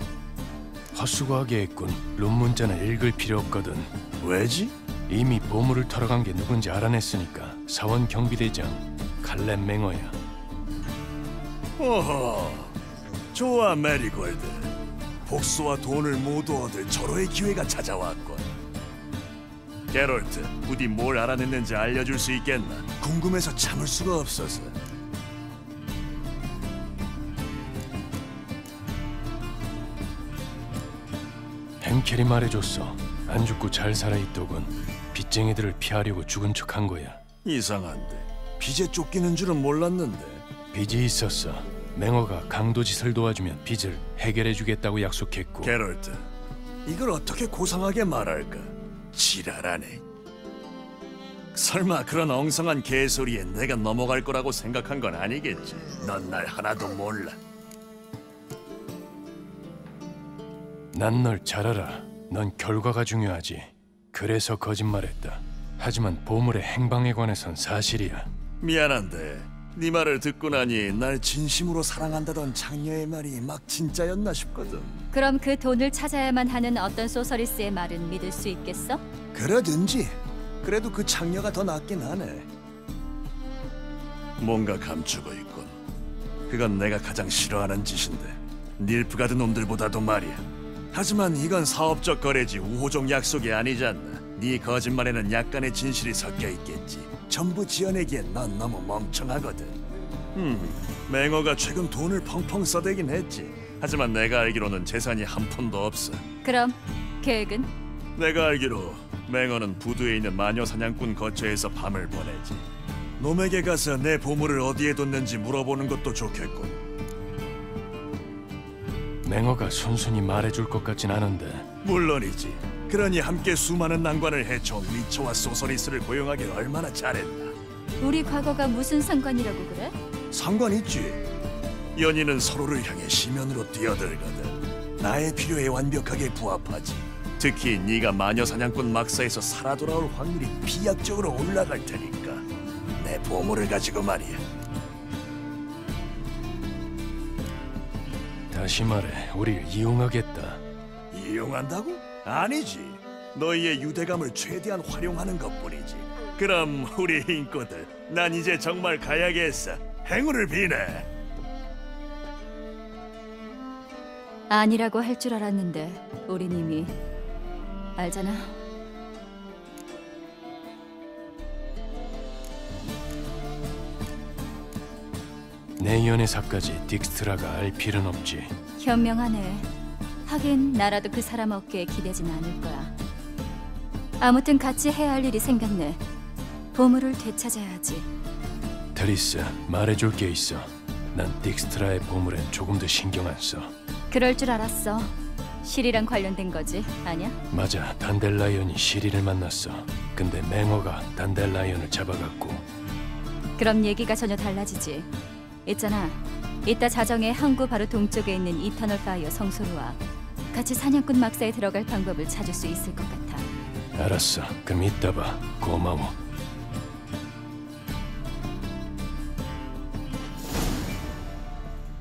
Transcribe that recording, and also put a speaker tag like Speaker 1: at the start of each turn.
Speaker 1: 헛수고하게 했군 룸 문자는 읽을 필요 없거든
Speaker 2: 왜지?
Speaker 1: 이미 보물을 털어간 게 누군지 알아냈으니까 사원 경비대장 칼렘 맹어야
Speaker 2: 오호, 좋아 메리골드. 복수와 돈을 모두 얻을 절호의 기회가 찾아왔군. 게롤트, 부디 뭘 알아냈는지 알려줄 수 있겠나? 궁금해서 참을 수가 없어서.
Speaker 1: henkel이 말해줬어. 안 죽고 잘 살아있더군. 빚쟁이들을 피하려고 죽은 척한 거야.
Speaker 2: 이상한데 빚에 쫓기는 줄은 몰랐는데
Speaker 1: 빚이 있었어. 맹어가 강도 짓을 도와주면 빚을 해결해주겠다고 약속했고
Speaker 2: 게롤트 이걸 어떻게 고상하게 말할까 지랄하네 설마 그런 엉성한 개소리에 내가 넘어갈 거라고 생각한 건 아니겠지 넌 날 하나도 몰라
Speaker 1: 난 널 잘 알아. 넌 결과가 중요하지. 그래서 거짓말했다. 하지만 보물의 행방에 관해선 사실이야.
Speaker 2: 미안한데 네 말을 듣고 나니 날 진심으로 사랑한다던 장녀의 말이 막 진짜였나 싶거든.
Speaker 3: 그럼 그 돈을 찾아야만 하는 어떤 소서리스의 말은 믿을 수 있겠어?
Speaker 2: 그러든지. 그래도 그 장녀가 더 낫긴 하네. 뭔가 감추고 있군. 그건 내가 가장 싫어하는 짓인데. 닐프가드 놈들보다도 말이야. 하지만 이건 사업적 거래지 우호적 약속이 않나. 네 거짓말에는 약간의 진실이 섞여 있겠지 전부 지어내기엔 넌 너무 멍청하거든 음, 맹어가 최근 돈을 펑펑 써대긴 했지 하지만 내가 알기로는 재산이 한 푼도 없어
Speaker 3: 그럼 계획은?
Speaker 2: 내가 알기로 맹어는 부두에 있는 마녀 사냥꾼 거처에서 밤을 보내지. 놈에게 가서 내 보물을 어디에 뒀는지 물어보는 것도 좋겠군.
Speaker 1: 맹어가 순순히 말해줄 것 같진 않은데
Speaker 2: 물론이지. 그러니 함께 수많은 난관을 헤쳐온 리처와 소서리스를 고용하길 얼마나 잘했나.
Speaker 3: 우리 과거가 무슨 상관이라고 그래?
Speaker 2: 상관 있지. 연인은 서로를 향해 심연으로 뛰어들거든. 나의 필요에 완벽하게 부합하지. 특히 네가 마녀 사냥꾼 막사에서 살아 돌아올 확률이 비약적으로 올라갈 테니까. 내 보물을 가지고 말이야.
Speaker 1: 다시 말해 우릴 이용하겠다.
Speaker 2: 이용한다고? 아니지. 너희의 유대감을 최대한 활용하는 것뿐이지. 그럼 우리 인꼬들, 난 이제 정말 가야겠어. 행운을 비네.
Speaker 3: 아니라고 할 줄 알았는데 우린 이미 알잖아.
Speaker 1: 내 연애사까지 딕스트라가 알 필요는 없지.
Speaker 3: 현명하네. 하긴 나라도 그 사람 어깨에 기대진 않을 거야. 아무튼 같이 해야 할 일이 생겼네. 보물을 되찾아야지.
Speaker 1: 트리스 말해줄 게 있어. 난 딕스트라의 보물엔 조금 더 신경 안 써.
Speaker 3: 그럴 줄 알았어. 실이랑 관련된 거지, 아냐?
Speaker 1: 맞아, 단델라이언이 시리를 만났어. 근데 맹어가 단델라이언을 잡아갔고
Speaker 3: 그럼 얘기가 전혀 달라지지. 있잖아. 이따 자정에 항구 바로 동쪽에 있는 이터널 파이어 성소로 와. 같이 사냥꾼 막사에 들어갈 방법을 찾을 수 있을 것 같아.
Speaker 1: 알았어. 그럼 이따 봐. 고마워.